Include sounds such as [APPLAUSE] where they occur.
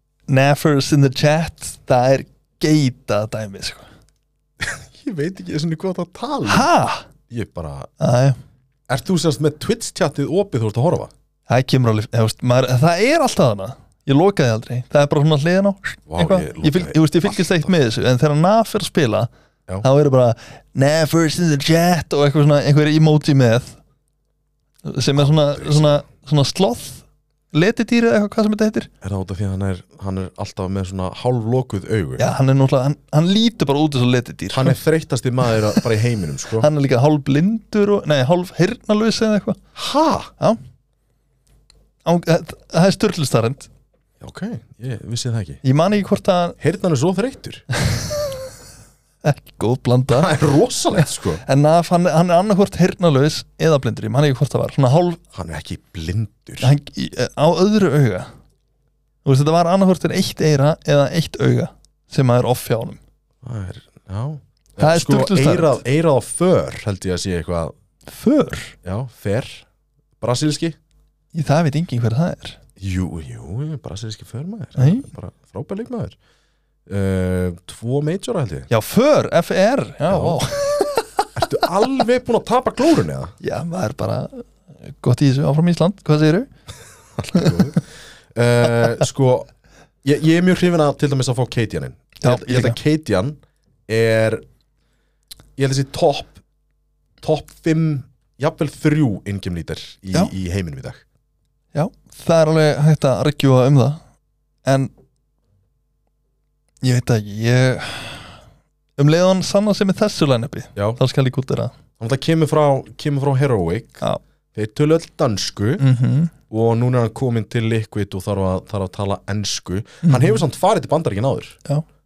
Nafers in the chat það er geita dæmi sko. Ég veit ekki eins og hvað það tala um. Ha? Ég bara, Æ, ert þú semst með Twitch chatið opið þú ert að horfa? það kemur alveg eða, þú veist, maður, það er alltaf þarna ég lokaði aldrei, það er bara svona hliðan á Vá, ég eitthvað. ég, lokaði fylg, ég, veist, ég fylgist alltaf. eitt með þessu en þegar NAF er að spila Já. þá eru bara Nafers in the chat og eitthvað svona, einhver emoji með sem er svona, svona, svona sloth letidýri eða eitthvað hvað sem þetta heitir Er það út af því að hann er, hann er alltaf með svona hálflokuð augu? Já, hann er náttúrulega, hann, hann lítur bara út eins og letidýr Hann er þreytasti maður að- bara í heiminum, sko hann er líka hálf blindur og, nei, hálf hirnalus eða eitthvað Hæ? Án- það- það er störlustarind Ok, ég vissi það ekki ég man ekki hvort að Heyrðan er svo [LAUGHS] þreytur ekki góð blanda Það er rosalegt, sko en að hann, hann er annarkvort hirnalus eða blindur, ég man ekki hvort það var svona hálf, Hann er ekki blindur hann, í- eh, á öðru auga þú veist þetta var annarkvort er eitt eira eða eitt auga sem að er off hjá honum Það er, já Það er sko, sturluð staðreynd. eirað, eirað á för held ég að sé eitthvað för, Já, fer Brasilíski Í það veit engin hver það er Jú, jú, brasilíski för maður Nei. Bara frábær leikmaður uh, Tvo majora held ég já, för, FR, já, Já. já. Ó, Ertu alveg búinn að tapa glórun eða? já, maður er bara gott í þessu áfram Ísland, hvað segirðu? uh, Sko ég, ég er mjög hrifin að til dæmis að fá Keitjanin Já, Ég held að Keitjan er ég held þessi topp topp 5, jafnvel 3 ingemlítar í, Já. í heiminum í dag Já, það er alveg hægt að regjúa um það En Ég veit að ég Um leiðan sanna sem er þessu lænupi Já, Þá skal ég gútið það þannig að það kemur frá, kemur frá Heroic Já. þeir tölu öll dansku mm -hmm. og núna er hann komin til Liquid og þarf að, þarf að tala ensku hann hefur samt farið til bandaríkinn áður Mhm. Já.